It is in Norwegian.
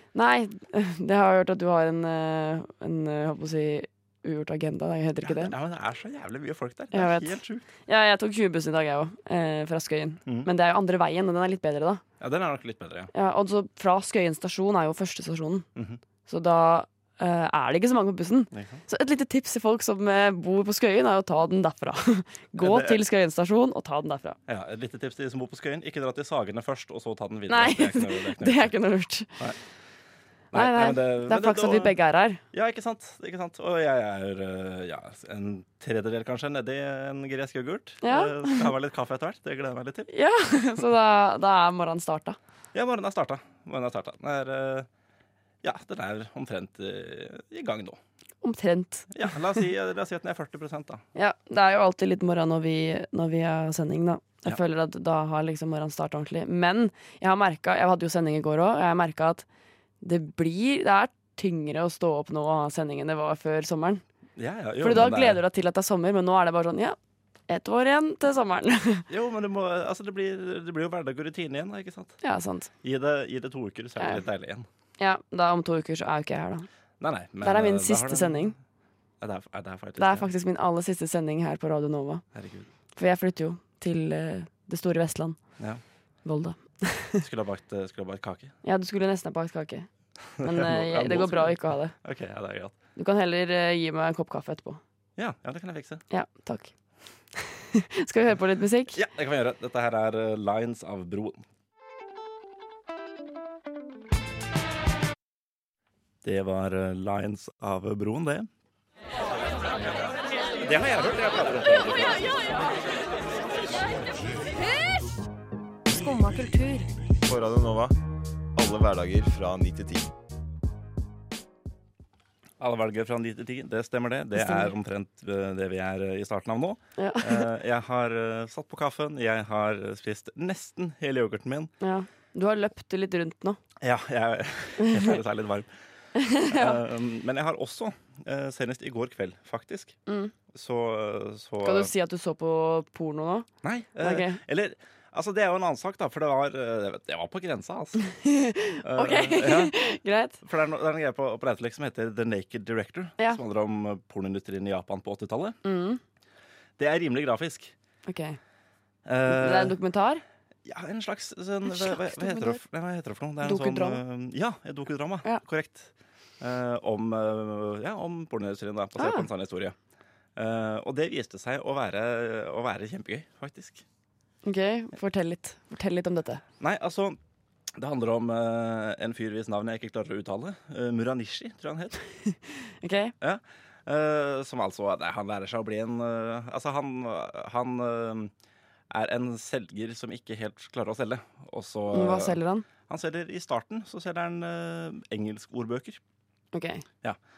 Nei, det har jeg hørt at du har en, eh, en eh, håper å si, ugjort agenda. Det heter Ja, ikke det. det, ja, men det er så jævlig mye folk der. Det Jeg er vet. helt sjukt. Ja, jeg tok 20-bussen i dag, jeg òg, eh, fra Skøyen. Mhm. Men det er jo andre veien, og den er litt bedre, da. Eh, Ja, den er nok litt bedre, ja. Ja, og så fra Skøyen stasjon er jo første stasjonen. Mhm. Så da eh, er det ikke så mange på bussen. Ikke sant? Så et lite tips til folk som eh, bor på Skøyen, er å ta den derfra. Gå Ja, det- til Skøyen stasjon og ta den derfra. Ja, Et lite tips til de som bor på Skøyen. Ikke dra til Sagene først, og så ta den videre. Nei, Det er ikke noe- det er ikke noe Det er ikke noe lurt. Nei, nei, men Det men er flaks at vi da- begge er her. Ja, ikke sant. ikke sant Og jeg er øh, ja, en tredjedel kanskje nedi en gresk yoghurt. Ja. Eh, Skal ha meg litt kaffe etter hvert. Det gleder jeg meg litt til. Ja, Så da, da er morgenen starta. Ja, morgenen er starta. Morgenen er starta. Den er, øh, ja, den er omtrent øh, i gang nå. Omtrent. Ja, la oss si, eh, la oss si at den er 40 da. Ja, Det er jo alltid litt morgen når vi, når vi har sending, da. Jeg Ja. føler at da har liksom morgenen starta ordentlig. Men jeg har merket, jeg hadde jo sending i går òg, og jeg har merka at det blir Det er tyngre å stå opp nå og ha sending enn det var før sommeren. Ja, ja, For da gleder du deg til at det er sommer, men nå er det bare sånn ja, ett år igjen til sommeren. Jo, men du må, altså, det, blir, det blir jo hverdag og rutine igjen, da, ikke sant. ja, sant. Gi det, gi det to uker, så er Ja. det litt deilig igjen. Ja, da om to uker så er jo ikke jeg her, da. Nei, nei, men, Der øh, er min da har siste du- sending. Ja, det er, ja, det er faktisk Det er faktisk min aller siste sending her på Radio Nova. Herregud. For jeg flytter jo til eh, det store Vestland. Ja. Volda. Skulle ha bakt, eh, skulle ha bakt kake. Ja, du skulle nesten ha bakt kake. Men Jeg må- eh, jeg det må går bra skulle- å ikke ha det. OK, ja, det er greit. Du kan heller eh, gi meg en kopp kaffe etterpå. Ja, ja, det kan jeg fikse. Ja, takk. Skal vi høre på litt musikk? Ja, det kan vi gjøre. Dette her er eh, Lines av Broen. Det var eh, Lines av Broen, det. Det har jeg hørt. Jeg prater om det. Skumma kultur. på Radio Nova. Alle hverdager fra 9 til 10. Alle velger fra 9 til 10. Det stemmer, det. Det Det stemmer. er omtrent eh, det vi er eh, i starten av nå. Ja. Eh, Jeg har eh, satt på kaffen. Jeg har eh, spist nesten hele yoghurten min. Ja. Du har løpt litt rundt nå. Ja, jeg, jeg føler seg litt varm. Eh, men jeg har også, eh, senest i går kveld, faktisk, Mm. så, så Skal du si at du så på porno nå? Nei. eh, Ok. Eller Altså, Det er jo en annen sak, da, for det var, eh, det var på grensa, altså. Eh, Ok. ja. Greit. For det er, no, det er en greie på, på Netflix som heter The Naked Director. Ja. Som handler om eh, pornoindustrien i Japan på 80-tallet. Mm. Det er rimelig grafisk. Ok. Eh, Det er en dokumentar? ja, en slags, sånn, En hva- hva, slags hva, heter det, for- nei, hva heter det for noe? Det er en Dokudrama. Sånn, eh, ja, et dokudrama. Ja. Korrekt. Eh, om eh, ja, om pornoindustrien, da, basert Ah. på en sann historie. Eh, og det viste seg å være, å være kjempegøy, faktisk. Ok, Fortell litt Fortell litt om dette. Nei, altså det handler om eh, en fyr hvis navn jeg ikke klarer å uttale. Eh, Muranishi, tror jeg han het. Ok? Eh, som altså nei, Han lærer seg å bli en eh, Altså, han, han eh, er en selger som ikke helt klarer å selge. Og så Men Hva selger han? Han selger i starten så selger han eh, engelskordbøker. Ok. Eh,